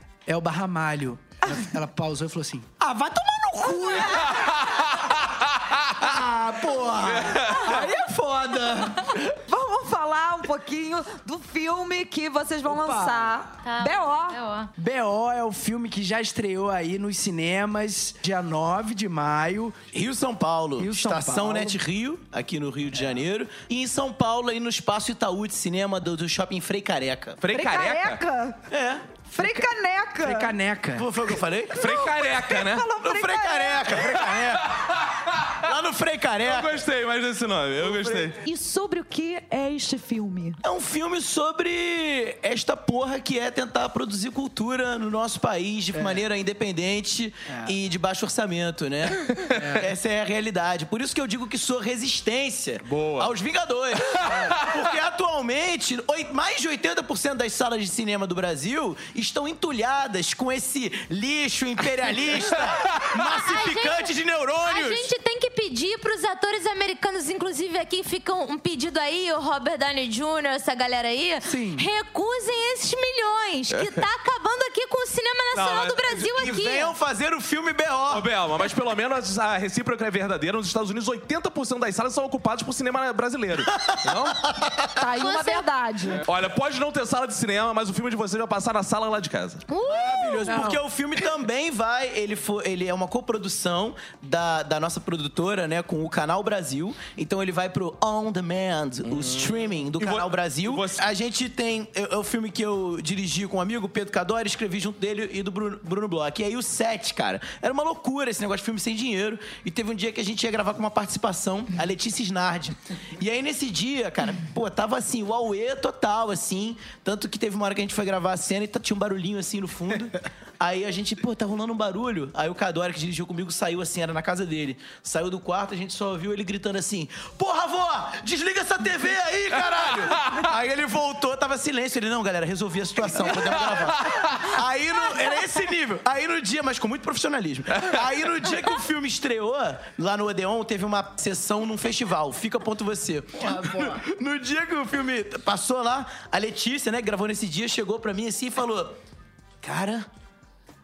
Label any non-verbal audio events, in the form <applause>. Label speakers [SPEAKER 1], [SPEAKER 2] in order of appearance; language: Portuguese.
[SPEAKER 1] é o Barramalho. Ela, ela pausou e falou assim, ah, vai tomar no cu! né? <laughs> ah, porra! Aí é foda!
[SPEAKER 2] Vamos falar um pouquinho do filme que vocês vão lançar.
[SPEAKER 3] Tá.
[SPEAKER 2] B.O.
[SPEAKER 3] B.O.
[SPEAKER 1] B.O. é o filme que já estreou aí nos cinemas, dia 9 de maio.
[SPEAKER 4] Rio São Paulo,
[SPEAKER 1] Rio, São
[SPEAKER 4] Estação
[SPEAKER 1] Paulo.
[SPEAKER 4] Net Rio, aqui no Rio de Janeiro. E em São Paulo, aí no Espaço Itaú de Cinema do, do Shopping Frei Careca.
[SPEAKER 5] Frei careca?
[SPEAKER 2] É. Frei Caneca.
[SPEAKER 1] Tem É caneca.
[SPEAKER 4] Como foi que eu falei?
[SPEAKER 5] Frei careca, né?
[SPEAKER 2] Falou
[SPEAKER 4] No
[SPEAKER 2] Frei
[SPEAKER 4] Frei
[SPEAKER 2] Caneca.
[SPEAKER 4] Careca, Frei Careca. Lá no Frei
[SPEAKER 5] Eu
[SPEAKER 4] Careca.
[SPEAKER 5] gostei mais desse nome, eu gostei.
[SPEAKER 2] E sobre o que é este filme?
[SPEAKER 4] É um filme sobre esta porra que é tentar produzir cultura no nosso país de maneira independente e de baixo orçamento, né? Essa é a realidade. Por isso que eu digo que sou resistência
[SPEAKER 5] Boa.
[SPEAKER 4] aos Vingadores. Porque atualmente, oi- mais de 80% das salas de cinema do Brasil estão entulhadas com esse lixo imperialista massificante de
[SPEAKER 3] A
[SPEAKER 4] neurônios.
[SPEAKER 3] gente tem que pedir pros atores americanos, inclusive aqui fica um pedido aí, o Robert Downey Jr., essa galera aí.
[SPEAKER 1] Sim. É.
[SPEAKER 3] Recusem esses milhões, que tá acabando aqui com o cinema nacional
[SPEAKER 5] Não,
[SPEAKER 3] do Brasil
[SPEAKER 4] E
[SPEAKER 3] tá aqui.
[SPEAKER 4] venham fazer o filme B.O.
[SPEAKER 5] Ô, Belma, mas pelo menos a recíproca é verdadeira. Nos Estados Unidos, 80% das salas são ocupadas por cinema brasileiro. <laughs> Não?
[SPEAKER 2] Tá aí uma
[SPEAKER 3] Você-
[SPEAKER 2] verdade.
[SPEAKER 5] Olha, pode não ter sala de cinema, mas o filme de vocês vai passar na sala lá de casa.
[SPEAKER 3] Uh!
[SPEAKER 4] maravilhoso, porque o filme também vai. Ele, foi, ele é uma coprodução da, da nossa produtora, né, com o Canal Brasil. Então ele vai pro On Demand, o streaming do
[SPEAKER 5] Hum. E vo-
[SPEAKER 4] Canal Brasil.
[SPEAKER 5] e você-
[SPEAKER 4] A gente tem. É é o filme que eu dirigi com um amigo, Pedro Cadore, escrevi fiz junto dele e do Bruno, Bruno Bloch. E aí o set, cara, era uma loucura esse negócio de filme sem dinheiro. E teve um dia que a gente ia gravar com uma participação, a Letícia Snard. E aí nesse dia, cara, pô, tava assim, o auê total, assim. Tanto que teve uma hora que a gente foi gravar a cena e t- tinha um barulhinho assim no fundo. Aí a gente, pô, tá rolando um barulho. Aí o Cadora, que dirigiu comigo, saiu assim, era na casa dele. Saiu do quarto, a gente só ouviu ele gritando assim: Porra, vó, desliga essa TV aí, caralho! aí ele voltou, tava silêncio. Ele, não, galera, resolvi a situação, podemos gravar. Aí no, era esse nível. Aí no dia, mas com muito profissionalismo. Aí no dia que o filme estreou, lá no Odeon, teve uma sessão num festival. Fica ponto você. No dia que o filme passou lá, a Letícia, né, que gravou nesse dia, chegou pra mim assim e falou: Cara,